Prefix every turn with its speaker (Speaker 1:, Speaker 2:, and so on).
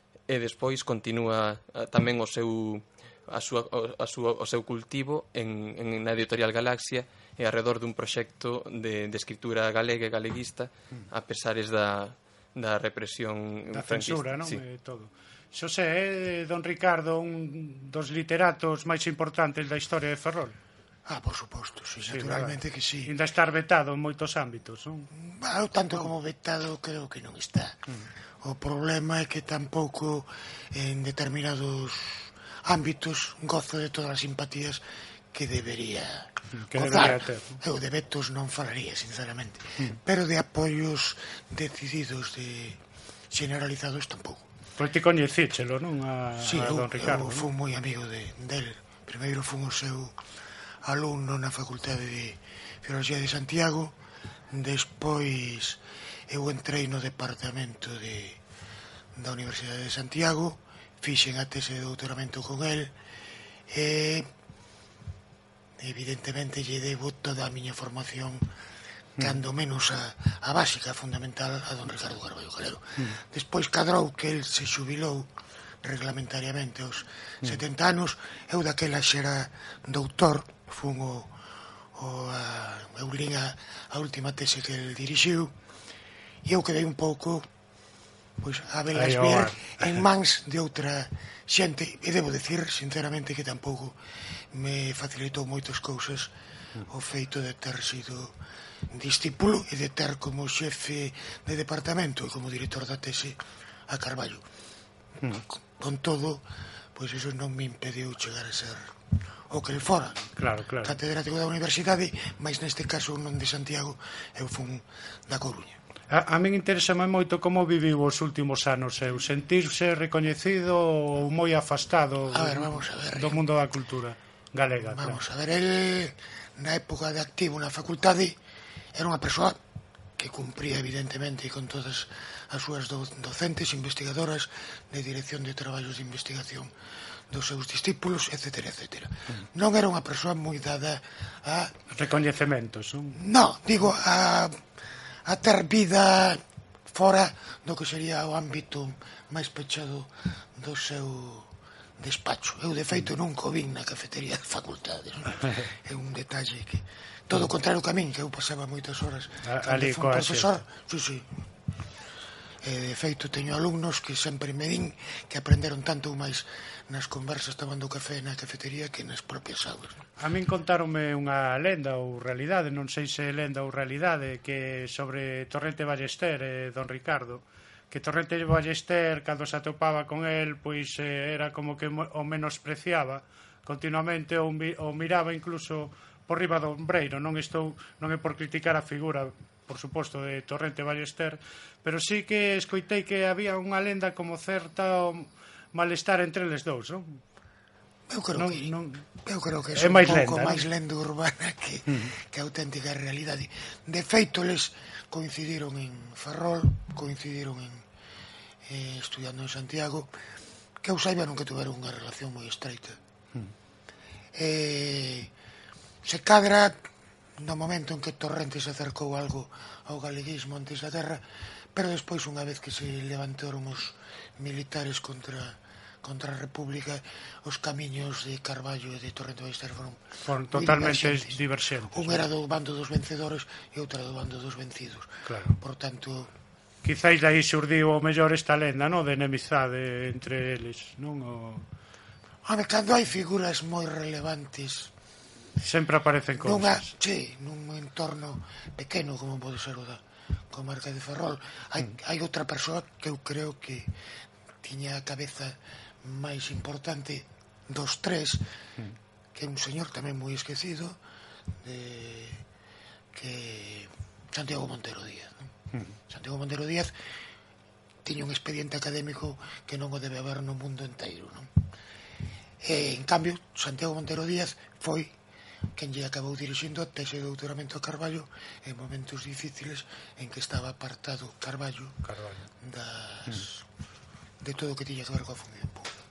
Speaker 1: e despois continúa eh, tamén o seu a súa, a súa, o seu cultivo en, en na editorial Galaxia e alrededor dun proxecto de, de escritura galega e galeguista a pesares da, da represión
Speaker 2: da franquista. censura, non?
Speaker 1: Sí.
Speaker 2: Eh, todo. Xosé é don Ricardo un dos literatos máis importantes da historia de Ferrol.
Speaker 3: Ah, por suposto, sí, sí naturalmente
Speaker 2: verdad.
Speaker 3: que sí.
Speaker 2: Inda estar vetado en moitos ámbitos, non?
Speaker 3: Bueno, tanto como vetado creo que non está. Mm. O problema é que tampouco en determinados ámbitos gozo de todas as simpatías que debería mm,
Speaker 2: que
Speaker 3: gozar.
Speaker 2: Debería ter.
Speaker 3: Eu de vetos non falaría, sinceramente. Mm. Pero de apoios decididos de generalizados tampouco.
Speaker 2: Pois ti coñecíchelo, non? A,
Speaker 3: sí,
Speaker 2: a don Ricardo.
Speaker 3: Eu, eu fui moi amigo de, del. Primeiro fui o seu alumno na Facultade de Filosofía de Santiago. Despois eu entrei no departamento de, da Universidade de Santiago, fixen a tese de doutoramento con el e evidentemente lle debo toda a miña formación cando menos a, a básica fundamental a don Ricardo Garballo Calero. Mm. Despois cadrou que el se xubilou reglamentariamente aos mm. 70 anos, eu daquela xera doutor, fun o, o a, eu lín a, a última tese que el dirixiu, e eu quedei un pouco pois a velas ver en mans de outra xente e debo decir sinceramente que tampouco me facilitou moitas cousas o feito de ter sido discípulo e de ter como xefe de departamento e como director da tese a Carballo. Mm. Con, todo, pois iso non me impediu chegar a ser o que el fora.
Speaker 2: Claro, claro.
Speaker 3: Catedrático da universidade, mas neste caso non de Santiago, eu fun da Coruña.
Speaker 2: A, a min interesa moito como viviu os últimos anos eu sentirse recoñecido ou moi afastado
Speaker 3: a ver, vamos a ver,
Speaker 2: do eh. mundo da cultura galega.
Speaker 3: Vamos claro. a ver, el na época de activo na facultade era unha persoa que cumpría evidentemente con todas as súas docentes, investigadoras de dirección de traballos de investigación dos seus discípulos, etc. etc. Mm. Non era unha persoa moi dada a...
Speaker 2: Recoñecementos, non?
Speaker 3: No, digo, a, a ter vida fora do que sería o ámbito máis pechado do seu despacho. Eu, de feito, mm. nunca o vin na cafetería de facultades. Non? É un detalle que todo o contrario que a min, que eu pasaba moitas horas.
Speaker 2: A, ali coa
Speaker 3: profesor, sí, sí. E, de feito, teño alumnos que sempre me din que aprenderon tanto ou máis nas conversas tomando café na cafetería que nas propias aulas.
Speaker 2: A min contaronme unha lenda ou realidade, non sei se é lenda ou realidade, que sobre Torrente Ballester e eh, Don Ricardo, que Torrente Ballester, cando se atopaba con el, pois eh, era como que o menospreciaba continuamente ou, mi, ou miraba incluso por riba do ombreiro. Non estou non é por criticar a figura por suposto, de Torrente Ballester, pero sí que escoitei que había unha lenda como certa malestar entre eles dous, non?
Speaker 3: Eu creo non, que, non, eu creo que é, é un máis pouco lenda, máis lenda urbana que, uh -huh. que auténtica realidade. De feito, les coincidiron en Ferrol, coincidiron en eh, estudiando en Santiago, que eu saiba nunca tuveron unha relación moi estreita. Uh -huh. eh, Se cadra no momento en que Torrente se acercou algo ao galeguismo antes da guerra, pero despois unha vez que se levantaron os militares contra contra a República, os camiños de Carballo e de Torrente Ballester foron,
Speaker 2: foron totalmente diversos.
Speaker 3: Un era do bando dos vencedores e outra do bando dos vencidos.
Speaker 2: Claro.
Speaker 3: Por tanto,
Speaker 2: quizáis daí surdiu o mellor esta lenda, non, de enemizade entre eles, non o
Speaker 3: Home, cando hai figuras moi relevantes
Speaker 2: Sempre aparecen cousas.
Speaker 3: Nunha, sí, nun entorno pequeno como pode ser o da comarca de Ferrol. Hai, mm. hai outra persoa que eu creo que tiña a cabeza máis importante dos tres, mm. que é un señor tamén moi esquecido, de, que Santiago Montero Díaz. Non? Mm. Santiago Montero Díaz tiña un expediente académico que non o debe haber no mundo enteiro. Non? E, en cambio, Santiago Montero Díaz foi quen lle acabou dirixindo a tese de doutoramento a Carballo en momentos difíciles en que estaba apartado Carballo,
Speaker 2: Carballo.
Speaker 3: das, mm. de todo o que tiña que ver coa función pública.